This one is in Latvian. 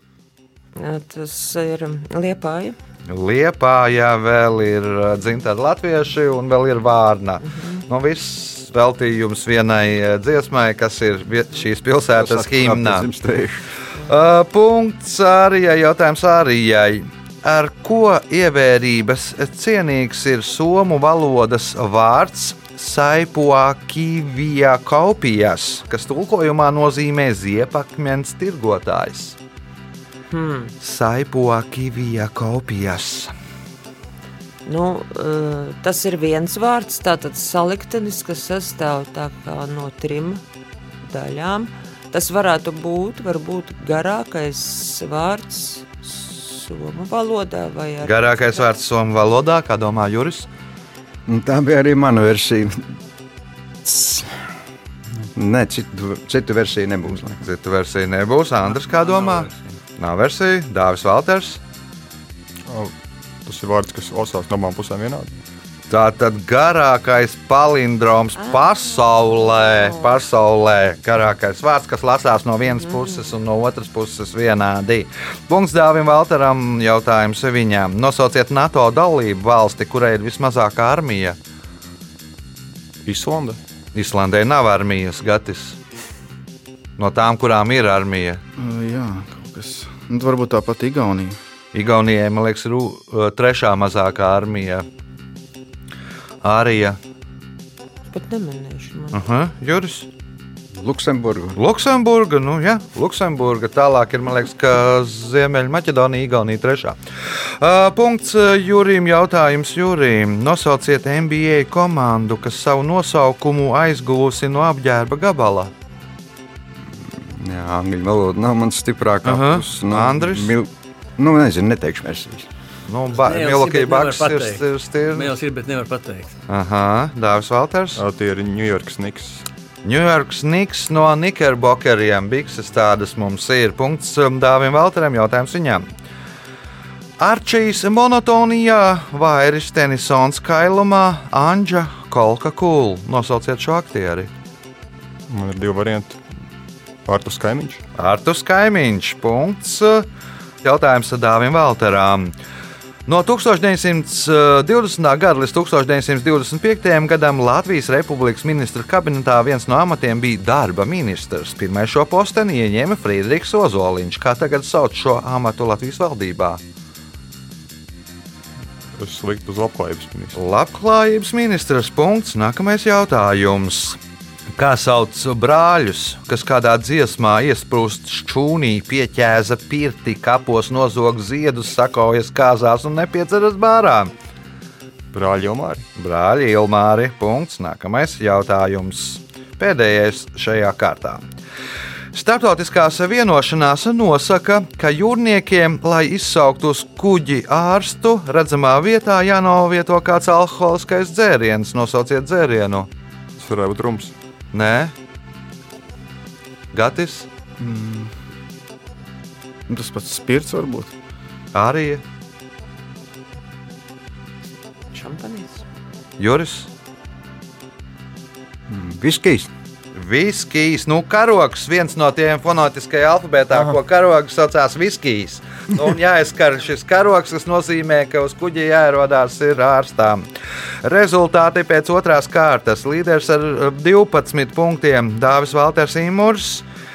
Tas ir Liepāja. Liepājā vēl ir dzimta latvieši un vēl ir vārna. Nu, viss veltījums vienai dziesmai, kas ir šīs pilsētas himnā. Uh, punktsĀrijai. JautājumsĀrijai. Ar ko ievērības cienīgs ir somu valodas vārds Saipuakīvija kaupijas, kas tulkojumā nozīmē ziepakmens tirgotājs? Hmm. Saipuakīvija kaupijas. Nu, eh, tas ir viens vārds, tātad saliktenis, kas sastāv no trim daļām. Tas varētu būt varbūt garākais vārds somu valodā vai ar Garākais vārds somu valodā, kā domā Juris? Un Tā bija arī mana versija. Nē, citu, citu versiju nebūs. laikam. Citu versiju nebūs. Andris, kā domā? Nav versija. Dāvis Valters. O, Tas ir vārds, kas lasās no abām pusēm vienādi. Tā tad garākais palindroms pasaulē, pasaulē. Garākais vārds, kas lasās no vienas puses un no otras puses vienādi. Punkts Dāvim Valteram. Jautājums viņam. Nosauciet NATO dalību valsti, kurai ir vismazākā armija. Islanda. Islandē nav armijas, Gatis. No tām, kurām ir armija. Uh, Jā. Nu, tad varbūt tāpat Igaunija. Igaunijai, man liekas, ir uh, trešā mazākā armija. Arija. pat neminēšu. Man. -huh. Juris. Luksemburga. Luksemburga, nu jā, Luksemburga. Tālāk ir, man liekas, ka Ziemeļmaķedonija, Igaunija trešā. Uh, punkts uh, Jurim. Jautājums Jurim. Nosauciet NBA komandu, kas savu nosaukumu aizguvusi no apģērba gabala. Jā, angļu valoda nav mans stiprākā puse. Nu, Andris? Mil... Nu, nezinu, neteikšu versijas. Nu, nevar Baks ir, stirns. Mēls ir, bet nevar pateikt. Aha, Dāvis Valters. Ā, Tie ir New York Snigs. Ņujorkas Niks no Nikerbokeriem. Bikses tādas mums ir. Punkts um, Dāvim Valteram. Jautājums viņam. Arčijas monotonijā, Vairis Tenisons kailumā, Anģa Kolka Kūl. Nosauciet šo aktieri. Man ir divi varianti. Artus Kaimiņš. Artus Kaimiņš. Punkts. Jautājums Dāvim Valteram. No 1920. gada līdz 1925. gadam Latvijas Republikas ministra kabinetā viens no amatiem bija darba ministrs. Pirmais šo posteni ieņēma Friedrichs Ozoliņš, kā tagad sauc šo amatu Latvijas valdībā. Es liktu uz labklājības ministru. Labklājības ministrs. Punkts. Nākamais jautājums. Kā sauc brāļus, kas kādā dziesmā iesprūst šķūnī, pieķēza pirti, kapos nozog ziedus, sakaujas kāzās un nepieceras bārā? Brāļi Ilmāri. Brāļi Ilmāri. Punkts. Nākamais jautājums. Pēdējais šajā kārtā. Startautiskās vienošanās nosaka, ka jūrniekiem, lai izsauktu uz kuģi ārstu, redzamā vietā jānovieto kāds alkoholiskais dzēriens. Nosauciet dzērienu. Tas varētu būt rums. Nē, Gatis, Nu, Tas pats spirts varbūt. Arija, Šampanīts. Juris. Viskijs. Viskijs, nu, karogs, viens no tiem fonotiskajā alfabētā, Aha. ko karogs saucās viskijs. Un jāizskar šis karogs, kas nozīmē, ka uz kuģa jāierodās ir ārstām. Rezultāti pēc otrās kārtas. Līderis ar eh, 12 punktiem Dāvis Valters Imurs.